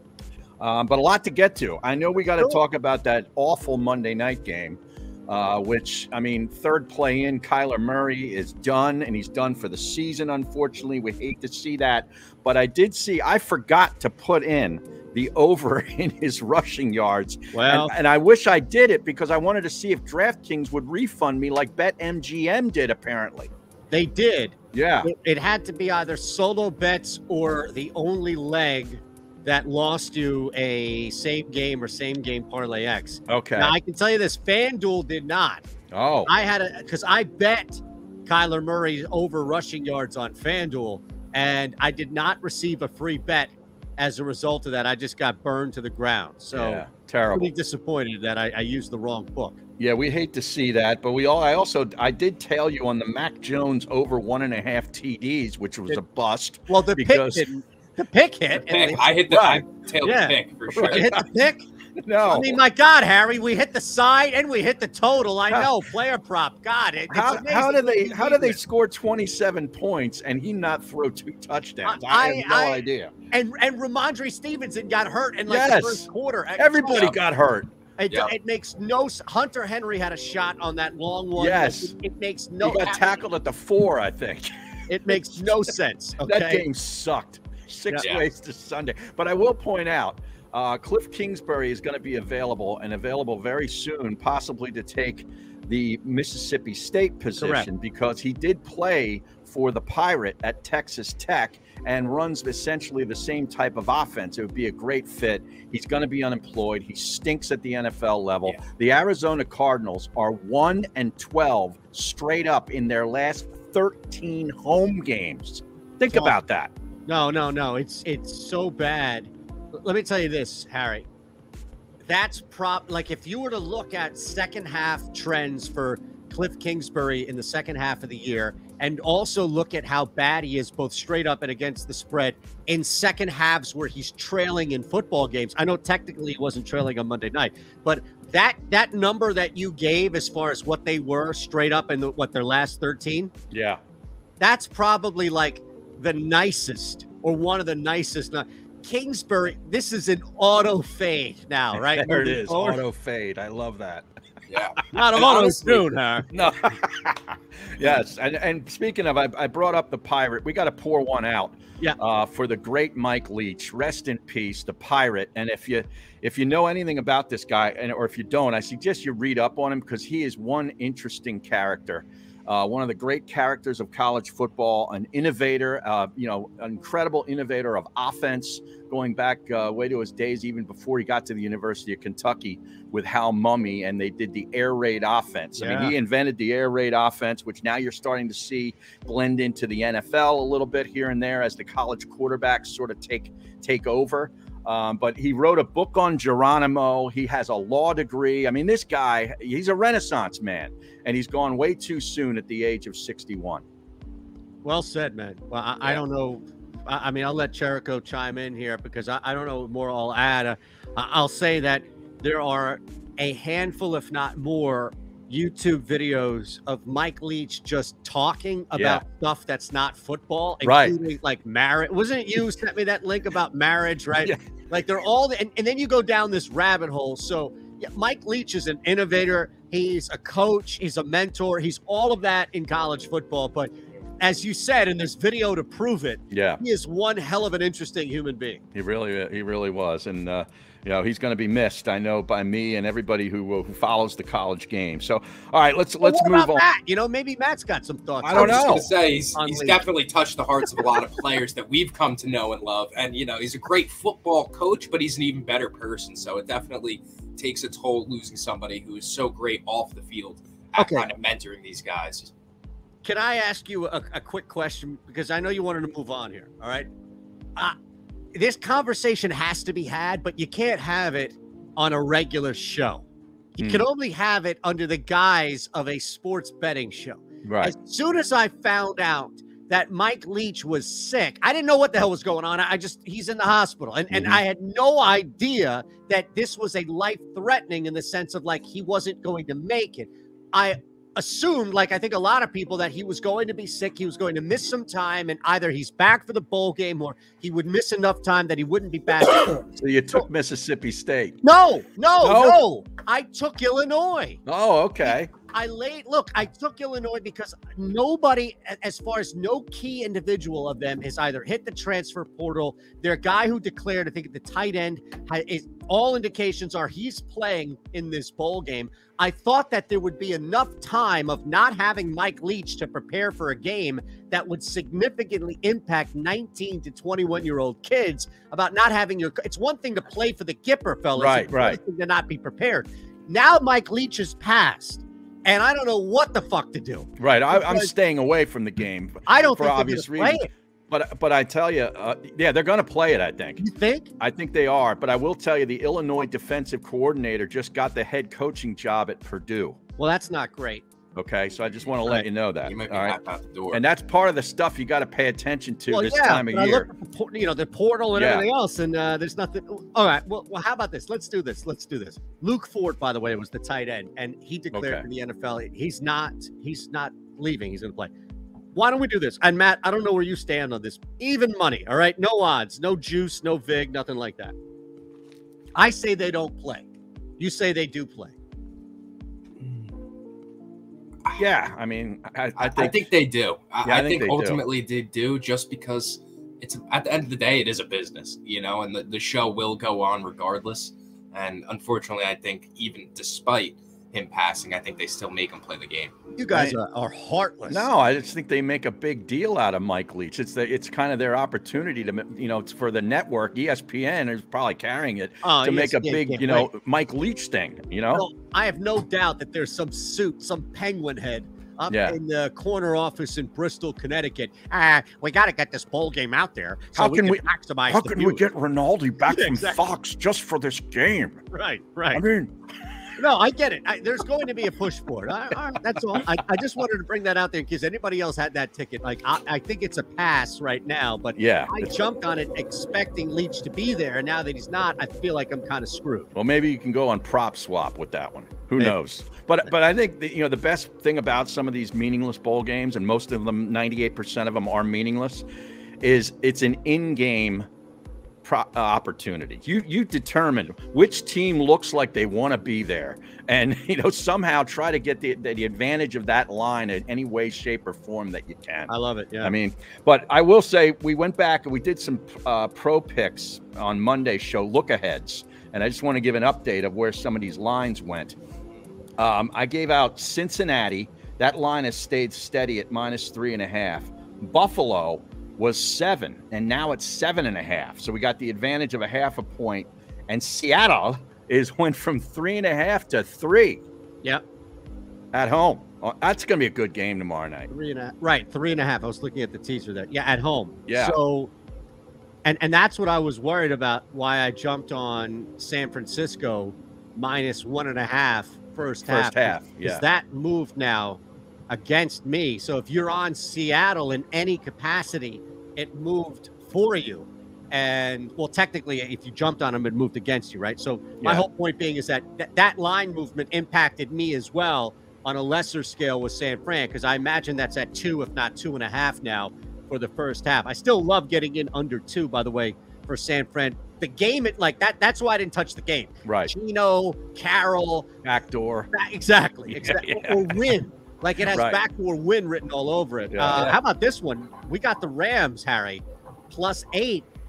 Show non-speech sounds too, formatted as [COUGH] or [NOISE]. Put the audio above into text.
Um, but a lot to get to. I know we got to cool. talk about that awful Monday night game uh, which I mean, third play in, Kyler Murray is done, and he's done for the season. Unfortunately, we hate to see that, but I did see. I forgot to put in the [LAUGHS] over in his rushing yards. Well, and, and, I wish I did it because I wanted to see if DraftKings would refund me like BetMGM did. Apparently, they did. Yeah, it, it had to be either solo bets or the only leg that lost you a same game or same game parlay X. Okay. Now I can tell you this: FanDuel did not. Oh. I had a because I bet Kyler Murray over rushing yards on FanDuel, and I did not receive a free bet as a result of that. I just got burned to the ground. So yeah, terrible. Pretty disappointed that I, I used the wrong book. Yeah, we hate to see that, but we all. I also I did tell you on the Mac Jones over one and a half TDs, which was it, a bust. Well, the because, pick didn't the pick hit. The pick. I hit the right. I tailed yeah. the pick for sure. You hit the pick. [LAUGHS] No. I mean, my God, Harry, we hit the side and we hit the total. I know, player prop. God, it, how, how do they how do they score 27 points and he not throw two touchdowns? I, I have no I, idea. And and Rhamondre Stevenson got hurt in like yes. the first quarter. Everybody got hurt. It, yep. it, makes no. Hunter Henry had a shot on that long one. Yes, it, it makes no. He got [LAUGHS] tackled at the four, I think. It makes no sense. Okay? That game sucked six yeah. ways to Sunday. But I will point out, uh, Cliff Kingsbury is going to be available and available very soon, possibly to take the Mississippi State position Correct. because he did play for the Pirate at Texas Tech and runs essentially the same type of offense. It would be a great fit. He's going to be unemployed. He stinks at the NFL level. Yeah. The Arizona Cardinals are 1 and 12 straight up in their last 13 home games. Think about that. No, no, no. It's it's so bad. Let me tell you this, Harry. That's prop like if you were to look at second half trends for Cliff Kingsbury in the second half of the year and also look at how bad he is both straight up and against the spread in second halves where he's trailing in football games. I know technically he wasn't trailing on Monday night, but that that number that you gave as far as what they were straight up in the, what their last 13, yeah. That's probably like the nicest or one of the nicest. Not, Kingsbury, this is an auto fade now, [LAUGHS] right? there it is, forward. auto fade. I love that. Yeah, [LAUGHS] [LAUGHS] not a auto tune, huh? No. yes, and, and speaking of, I, I brought up the pirate. We got to pour one out. Yeah. Uh, for the great Mike Leach, rest in peace, the pirate. And if you if you know anything about this guy, and or if you don't, I suggest you read up on him because he is one interesting character uh, one of the great characters of college football, an innovator, uh, you know, an incredible innovator of offense, going back uh, way to his days even before he got to the University of Kentucky with Hal Mumme, and they did the air raid offense. Yeah. I mean, he invented the air raid offense, which now you're starting to see blend into the NFL a little bit here and there as the college quarterbacks sort of take take over. Um, but he wrote a book on Geronimo. He has a law degree. I mean, this guy, he's a renaissance man, and he's gone way too soon at the age of 61. Well said, man. Well, I, yeah. I don't know. I, I, mean, I'll let Chirico chime in here because I, I don't know more I'll add. Uh, I'll say that there are a handful, if not more, YouTube videos of Mike Leach just talking about yeah. stuff that's not football, including right. like marriage. Wasn't it you sent me that link about marriage, right? Yeah. Like they're all, the, and, and then you go down this rabbit hole. So yeah, Mike Leach is an innovator. He's a coach. He's a mentor. He's all of that in college football. But as you said, and there's video to prove it. Yeah, he is one hell of an interesting human being. He really, he really was, and uh, you know he's going to be missed. I know by me and everybody who, who follows the college game. So, all right, let's let's move on. Matt? You know, maybe Matt's got some thoughts. I don't I know. Just gonna say he's, he's definitely touched the hearts of a lot of players that we've come to know and love, and you know he's a great football coach, but he's an even better person. So it definitely takes a toll losing somebody who is so great off the field Okay. kind of mentoring these guys. Can I ask you a, a quick question because I know you wanted to move on here. All right, uh, this conversation has to be had, but you can't have it on a regular show. You Hmm. can only have it under the guise of a sports betting show. Right. As soon as I found out that Mike Leach was sick, I didn't know what the hell was going on. I just he's in the hospital, and and Mhm. I had no idea that this was a life threatening in the sense of like he wasn't going to make it. I assumed, like I think a lot of people, that he was going to be sick. He was going to miss some time, and either he's back for the bowl game or he would miss enough time that he wouldn't be back. [CLEARS THROAT] So you took Mississippi State. no, no, No? no. I took Illinois. Oh, okay. I laid look, I took Illinois because nobody, as far as no key individual of them, has either hit the transfer portal. Their guy who declared, I think, at the tight end, is, all indications are he's playing in this bowl game. I thought that there would be enough time of not having Mike Leach to prepare for a game that would significantly impact 19 to 21 year old kids about not having your. It's one thing to play for the Gipper, fellas. Right, It's right. thing To not be prepared. Now Mike Leach is passed and I don't know what the fuck to do. Right. I, I'm staying away from the game. I don't For think obvious reasons. But but I tell you, uh, yeah, they're going to play it. I think. You think? I think they are. But I will tell you, the Illinois defensive coordinator just got the head coaching job at Purdue. Well, that's not great. Okay, so I just want to let you know that. You might be all right. out the door. And that's part of the stuff you got to pay attention to well, this yeah, time of year. look at the, por- you know, the portal and Yeah. everything else, and uh, there's nothing. All right. Well, well, how about this? Let's do this. Let's do this. Luke Ford, by the way, was the tight end, and he declared Okay. for the NFL. He's not. He's not leaving. He's going to play. Why don't we do this? And Matt, I don't know where you stand on this. Even money. All right. No odds. No juice. No vig. Nothing like that. I say they don't play. You say they do play. Yeah, I mean, I, I I, think, think they do. I, Yeah, I think think, they do. ultimately they do just because it's at the end of the day, it is a business, you know, and the, the show will go on regardless. And unfortunately, I think even despite him passing, I think they still make him play the game. You guys Right. are, are heartless. no, I just think they make a big deal out of Mike Leach. It's the, it's kind of their opportunity to, you know, it's for the network. ESPN is probably carrying it Oh, to make a big, can't you know, Mike Leach thing. You know, Well, I have no doubt that there's some suit, some penguin head up Yeah. in the corner office in Bristol, Connecticut. Ah, we got to get this bowl game out there. So How we can can we- maximize how the can we get Rinaldi back [LAUGHS] Yeah, from exactly. Fox just for this game? right, right. I mean, No, I get it. I, there's going to be a push for it. I, that's all. I, I just wanted to bring that out there in case anybody else had that ticket. Like, I, I think it's a pass right now, but yeah. I jumped on it expecting Leach to be there. And now that he's not, I feel like I'm kind of screwed. Well, maybe you can go on PropSwap with that one. Who Maybe. knows? But but I think that, you know the best thing about some of these meaningless bowl games, and most of them, ninety eight percent of them are meaningless, is it's an in game pro- uh, opportunity. You you determine which team looks like they want to be there, and [LAUGHS] you know somehow try to get the, the the advantage of that line in any way, shape, or form that you can. I love it. Yeah. I mean, but I will say we went back and we did some uh, pro picks on Monday show, look aheads, and I just want to give an update of where some of these lines went. Um, I gave out Cincinnati. That line has stayed steady at minus three and a half. Buffalo was seven, and now it's seven and a half. So we got the advantage of a half a point. And Seattle [LAUGHS] is went from three and a half to three Yep. at home. Uh, That's going to be a good game tomorrow night. Three and a right, three and a half. I was looking at the teaser there. Yeah, at home. Yeah. So, and and that's what I was worried about. Why I jumped on San Francisco minus one and a half first half. First half, yeah. that moved now against me. So if you're on Seattle in any capacity, it moved for you. And well, technically, if you jumped on them, it moved against you, right? So my Yeah. whole point being is that th- that line movement impacted me as well on a lesser scale with San Fran because I imagine that's at two, if not two and a half now for the first half. I still love getting in under two, by the way, for San Fran. The game, it like that. That's why I didn't touch the game. Right. Chino, Carroll, Backdoor. that- exactly, [LAUGHS] Yeah, exactly, yeah. or win. Like it has Right. backdoor win written all over it. Yeah. Uh, Yeah. How about this one? We got the Rams, Harry, plus eight.